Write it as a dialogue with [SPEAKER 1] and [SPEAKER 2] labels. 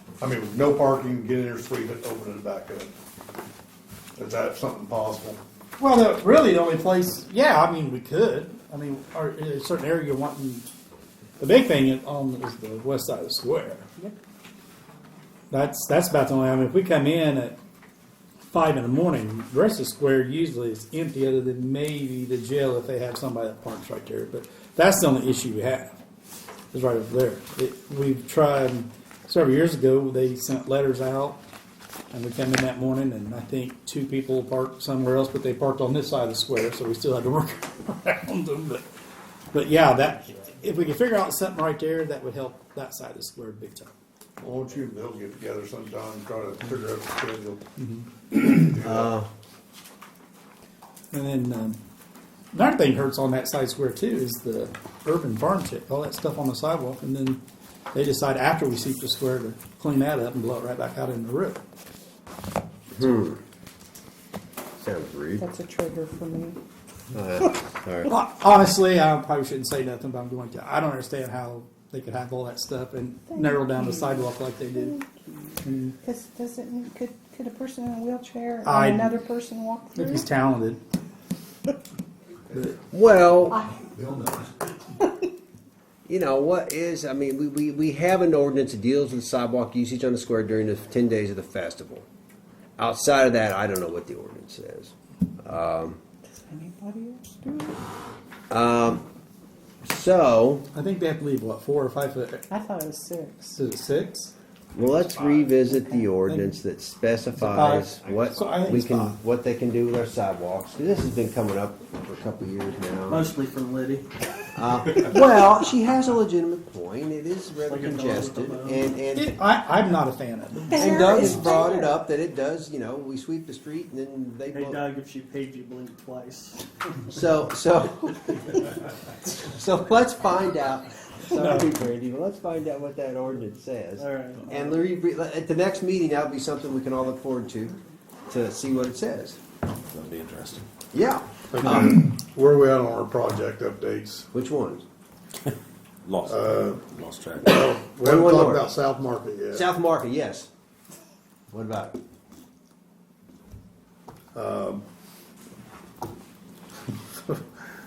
[SPEAKER 1] I mean, with no parking, get in there, sweep it, open it back up. Is that something possible?
[SPEAKER 2] well, the, really, the only place. Yeah, I mean, we could. I mean, or a certain area you're wanting. The big thing on is the west side of the square. That's that's about the only. I mean, if we come in at five in the morning, the rest of the square usually is empty, other than maybe the jail if they have somebody that parks right there. But that's the only issue we have is right over there. It, we've tried several years ago. They sent letters out, and we come in that morning, and I think two people parked somewhere else, but they parked on this side of the square, so we still had to work around them. But but yeah, that if we could figure out something right there, that would help that side of the square big time.
[SPEAKER 1] Won't you and Bill get together sometime, and try to figure out a schedule?
[SPEAKER 3] Uh,
[SPEAKER 2] And then um, another thing hurts on that side square too is the urban farm tip, all that stuff on the sidewalk, and then they decide after we seep the square to clean that up and blow it right back out in the rip.
[SPEAKER 3] sounds rude.
[SPEAKER 4] That's a trigger for me.
[SPEAKER 2] Well, honestly, I probably shouldn't say nothing, but I'm going to. I don't understand how they could have all that stuff and narrow down the sidewalk like they did.
[SPEAKER 4] Because doesn't, could, could a person in a wheelchair
[SPEAKER 2] I-
[SPEAKER 4] and another person walk
[SPEAKER 2] If
[SPEAKER 4] through?
[SPEAKER 2] he's talented,
[SPEAKER 3] Well, you know, what is, I mean, we, we, we have an ordinance that deals with sidewalk usage on the square during the 10 days of the festival. Outside of that, I don't know what the ordinance says.
[SPEAKER 4] Does anybody else do it?
[SPEAKER 3] So,
[SPEAKER 2] I think they have to leave what four or five foot.
[SPEAKER 4] I thought it was six.
[SPEAKER 2] Is it six?
[SPEAKER 3] let's revisit the ordinance that specifies what
[SPEAKER 2] So I think
[SPEAKER 3] we
[SPEAKER 2] it's
[SPEAKER 3] can,
[SPEAKER 2] five.
[SPEAKER 3] what they can do with our sidewalks. This has been coming up for a couple of years now.
[SPEAKER 5] Mostly from Liddy.
[SPEAKER 3] Well, she has a legitimate point. It is rather
[SPEAKER 5] Like a dog
[SPEAKER 3] congested,
[SPEAKER 5] with a bone.
[SPEAKER 3] and and,
[SPEAKER 2] It, I, I'm not a fan of it.
[SPEAKER 3] and Doug has brought it up that it does. You know, we sweep the street and then they.
[SPEAKER 5] Hey
[SPEAKER 3] blow-
[SPEAKER 5] Doug, if she paid you, blink twice.
[SPEAKER 3] So so so let's find out. Sorry, Brandy, but let's find out what that ordinance says.
[SPEAKER 5] All right.
[SPEAKER 3] And Larry, at the next meeting, that'll be something we can all look forward to, to see what it says.
[SPEAKER 6] That'd be interesting.
[SPEAKER 3] Yeah.
[SPEAKER 1] Where are we at on our project updates?
[SPEAKER 3] Which ones?
[SPEAKER 6] Lost, lost track.
[SPEAKER 1] We haven't
[SPEAKER 3] One
[SPEAKER 1] talked
[SPEAKER 3] more.
[SPEAKER 1] about South Market yet.
[SPEAKER 3] South Market, yes. What about? it?